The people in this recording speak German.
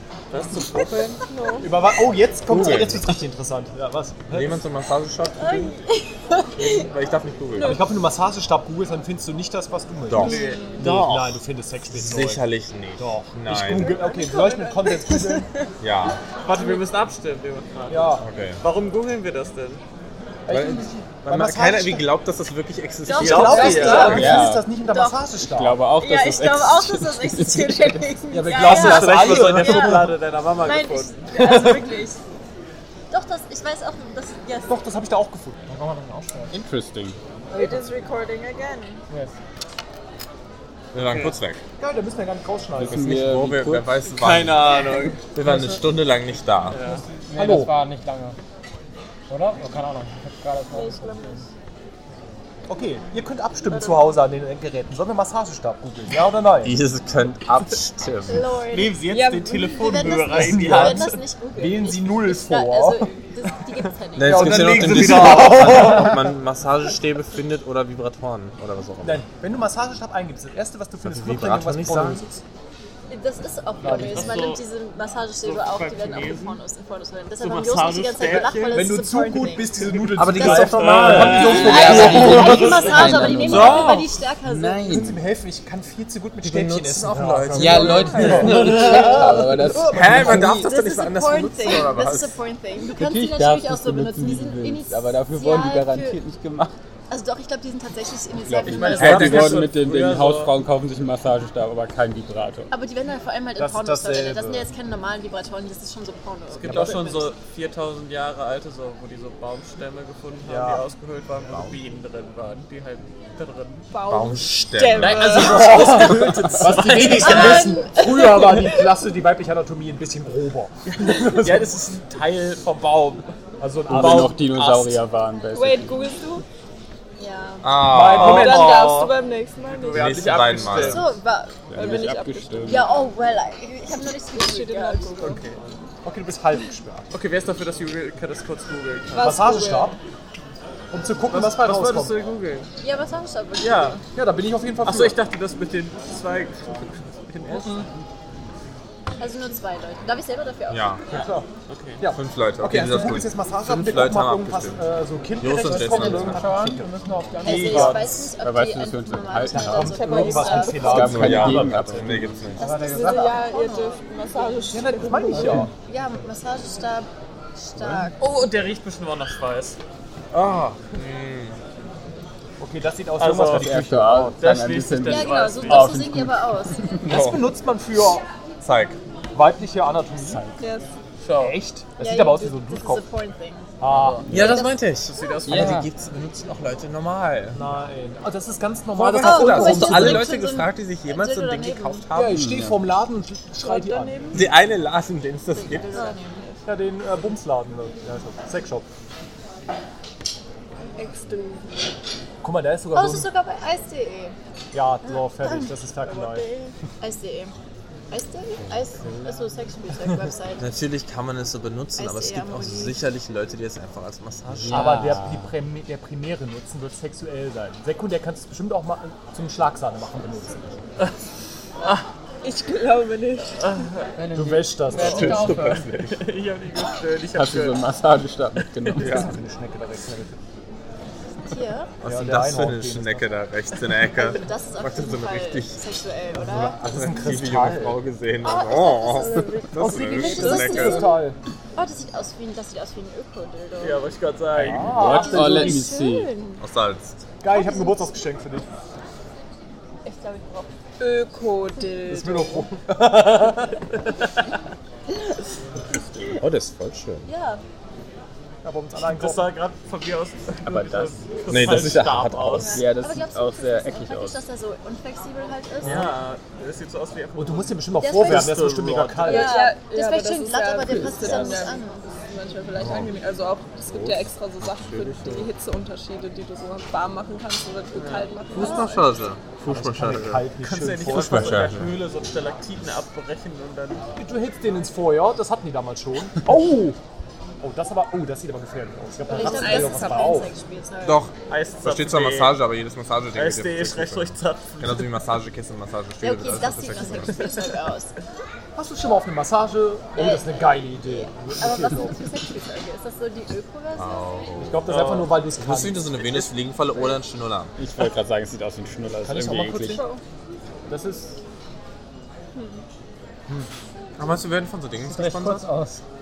Was zum Popeln? Über wa- Oh, jetzt kommt Googeln. jetzt wird's richtig interessant. Ja, was? Will jemand so einen Massagestab googeln? Weil ich darf nicht Aber googeln. ich glaube, wenn du Massagestab googelst, dann findest du nicht das, was du möchtest. Doch. Nee, Doch. Nein, du findest Sexspielzeug. Sicherlich nicht. Doch. Ich Nein. google, okay, soll ich mit Konsens googeln? Ja, Warte, wir müssen abstimmen, wir fragen. Ja. okay. Warum googeln wir das denn? Weil, weil man keiner wie glaubt, dass das wirklich existiert. Doch, ich Glaub ich, Ja. ja. du Ja. findest das nicht unter Doch. Ich Massagestab. glaube auch, dass Ja, das ich glaube auch, dass das existiert. ja, wir glauben Hast du alle recht, was soll in der hören. Schublade deiner Mama Nein, gefunden? ich, also wirklich. Doch, das, ich weiß auch, dass. Yes. Doch, das habe ich da auch gefunden. Interesting. It is recording again. Wir waren kurz weg. Ja, da müssen wir gar nicht rausschneiden. Wissen nicht, wir, wo wie wir, wer kurz- weiß wann. Keine Ahnung. Wir waren eine Stunde lang nicht da. Nee, Hallo. das war nicht lange. Oder? Oh, keine Ahnung. Ich hab gerade Nee, mal. ich glaube nicht. Okay, ihr könnt abstimmen zu Hause an den Geräten. Sollen wir Massagestab googeln? Ja oder nein? Ihr könnt abstimmen. Lord. Nehmen Sie jetzt Ja, den wir werden das Telefonhörer nicht, in die wir werden Hand. das nicht googeln. Wählen Ich- Sie null ich, da- vor. Also, das, die gibt es halt nicht. Nein, es Ja, gibt und ja dann noch legen den sie Diskurs, ob man Massagestäbe findet oder Vibratoren oder was auch immer. Nein, wenn du Massagestab eingibst, das erste, was du findest, Darf wird ich dann Vibrator irgendwas nicht Pornöses. Das ist auch Pornos. Man so- nimmt diese Massagestäbe auch, die werden auch in Chinesen. Pornos, in Pornos werden. Deshalb haben Jos die ganze Zeit gelacht, weil das Wenn ist du so zu porn gut thing. bist, diese Nudeln Aber die zu gibt's greifen, doch normal. dann haben die so viel Nein, Wert. das ist eigene Massage, aber die nehmen wir einfach, weil die stärker sind. Können Sie mir helfen? Ich kann viel zu gut mit Die Stäbchen nutzen essen. auch Leute. Ja, Leute, die das nur gecheckt haben, aber das. Hä, man darf das doch Das nicht ist mal a anders porn benutzen thing. oder Das ist a was? porn thing. Du kannst die Natürlich darfst natürlich du auch es so benutzen. Die sind willst, aber dafür wurden die initial garantiert nicht gemacht. Für, also doch, ich glaube, die sind tatsächlich initial für Ich Männer. der glaube, die kannst wurden du mit dem Ding, früher so- Hausfrauen kaufen sich einen Massagestab, aber keinen Vibrator. Aber die werden dann vor allem halt in Das ist Pornos verwendet. Das dasselbe. sind ja jetzt keine normalen Vibratoren, das ist schon so Porno. Es gibt auch schon so 4000 Jahre alte, so, wo die so Baumstämme gefunden haben, Ja. die ausgehöhlt waren, wo so Bienen drin waren, die halt da drin. Baumstämme. Was die wenigsten wissen, früher war die Klasse, die weibliche Anatomie ein bisschen grober. Ja, das ist ein Teil vom Baum. Also ein Aber Baum- noch Dinosaurier waren, Wait, basically. googelst du? Ja. Ah, Dann Oh. darfst du beim nächsten Mal nicht. die nächsten beiden Mal. So, war, Dann bin Nicht ich abgestimmt. ja, oh well, I- ich habe noch nichts Steht gespielt. in Ja. der Google. Okay, du bist halb gesperrt. Okay, wer ist dafür, dass Eureka das kurz googeln kann? Was Massagestab, um zu gucken, was, mal Was wolltest rauskommt. du googeln? ja, was haben wir schon? Ja. Ja, da bin ich auf jeden Fall Achso, ich dachte, das mit den zwei. Den ersten. Also nur zwei Leute. Darf ich selber dafür auch? Ja, Okay. fünf Leute. Okay, Okay, also das du ist googelst jetzt gut. Massage ab, Fünf wir gucken Leute mal haben irgendwas abgestimmt. äh, so Jos und kindgerechtes Jess kommt und haben irgendwas Schauen, wir müssen auf die andere. Also ich Gott. weiß nicht, ob Wer weiß die nicht, was wir uns einfach unterhalten normal sind, haben. also Irgendwas mit Pornos, Es Fehler. gab Ja, keine Ja, Gegenabstimmung. nee, gibt's nicht. Das ist diese, ja, ihr dürft Massagestäbe. das meine ich ja. äh, Ja, Massagestab, stark. Oh, und der riecht bestimmt auch nach Schweiß. Ah, Okay, das sieht aus Also, irgendwas mit Das erste Mal Da klang ein schließt sich bisschen. Hm. der Ja, Ah, genau, Das so, Schweiß. das so sehen die aber aus. Das benutzt man für zeig. weibliche Anatomie. Yes. Echt? Das ja, sieht aber ja, aus wie so ein das ist Duschkopf. a porn thing. Ah, Ja, das meinte ich. Sieht aus wie Aber die gibt's, benutzen auch Leute normal. nein. Oh, das ist ganz normal. Was Das hast du Oh, da? du Hast du möchtest alle direkt Leute schon so ein gefragt, die sich jemals so ein Dildo Ding daneben. gekauft ja, haben? ich stehe vorm Laden und schrei die an. Die eine Laden, den es das gibt. Ja, den äh, Bumsladen. ne? Ja, ist das. Sexshop. Extrem. Guck mal, da ist Oh, sogar das ist so ein... sogar bei ice.de. Ja, so, fertig. Das ist verknallt. Ah, Eis.de. Eis.de? Eis. Achso, Sexspielzeug-Website. Natürlich kann man es so benutzen, eh, aber es Eis eher gibt auch Harmonie. sicherlich Leute, die es einfach als Massage Aber der, die Prämi- der primäre Nutzen wird sexuell sein. Sekundär kannst du es bestimmt auch mal zum Schlagsahne machen benutzen. Ich glaube nicht. Du wäschst das. doch. Bitte aufhören. Ich hab die gestört, ich hab Hast du so einen Massagestab mitgenommen? Das ist eine Schnecke da rechts. Tier. Was Ja, ist denn der das für eine Einhorn-Penis Schnecke da rechts in der Also Ecke? das ist auf Macht das jeden so eine Fall richtig sexuell, oder? attraktive junge Kristall. Frau gesehen. Oh, Oh, ich dachte, das ist eine Welches ist Schnecke. das? Toll. Oh, das sieht aus wie ein, das sieht aus wie ein Öko-Dildo. Ja, wollte ich gerade sagen. Watch or Oh, let me Wie see. schön. Aus Salz. Geil, ich habe ein Geburtstagsgeschenk für dich. Ich glaube, ich brauche Das Ökodil. ist mir doch froh. Oh, das ist voll schön. Ja, Aber um uns alle Das einkaufen. sah gerade von mir aus. Äh, Aber das. Das Nee, das halt sieht ja starb hart aus. Ja, das aber sieht glaubst du, auch das sehr ist eckig praktisch, aus. dass er so unflexibel halt ist? Ja, Ah, das sieht so aus wie einfach. Und du musst dir bestimmt mal Der ist vorwerfen, vielleicht- der ist bestimmt mega kalt. Ja, Ja, der ja, ist aber vielleicht das schön ist glatt, ja- aber der passt sich ja, dann nicht ja. an. Das ist manchmal vielleicht angenehm. Also auch, es gibt ja extra so Sachen für die Hitzeunterschiede, die du so warm machen kannst oder die du kalt machen kannst. Fußballscharte. Mir Fußballscharte. kalt nicht kannst du ja schön nicht vor. aus der Fußballschale. Höhle so Stalaktiten abbrechen und dann. Du hältst den ins Vorjahr, das hatten die damals schon. Oh! Oh, das aber, oh, das sieht aber gefährlich aus. Ich glaube, da Ich hat's glaube, mir das doch ist was bei auf. Verbrennungsspielzeug. Doch, Eiszapfen. da steht zwar Massage, aber jedes Massageding ist Eisdee, Schrägstrich Zapfen. Genauso wie Massagekissen, Ja, Massagestühle. okay, das sieht nach Sexspielzeug aus. Hast du schon mal auf eine Massage? Oh, das ist eine geile Idee. Aber was sind das für Sexspielzeuge? Ist das so die Öko-Version? Ich glaube, das ist einfach nur, weil du es Das kannst. ist wieder so eine Venusfliegenfalle oder ein Schnuller. Ich wollte gerade sagen, es sieht aus wie ein Schnuller. Das Kann ist ich auch irgendwie mal kurz eklig. schauen? Das ist. Aber meinst du, wir werden von so Dingen Recht kurz gesponsert? aus.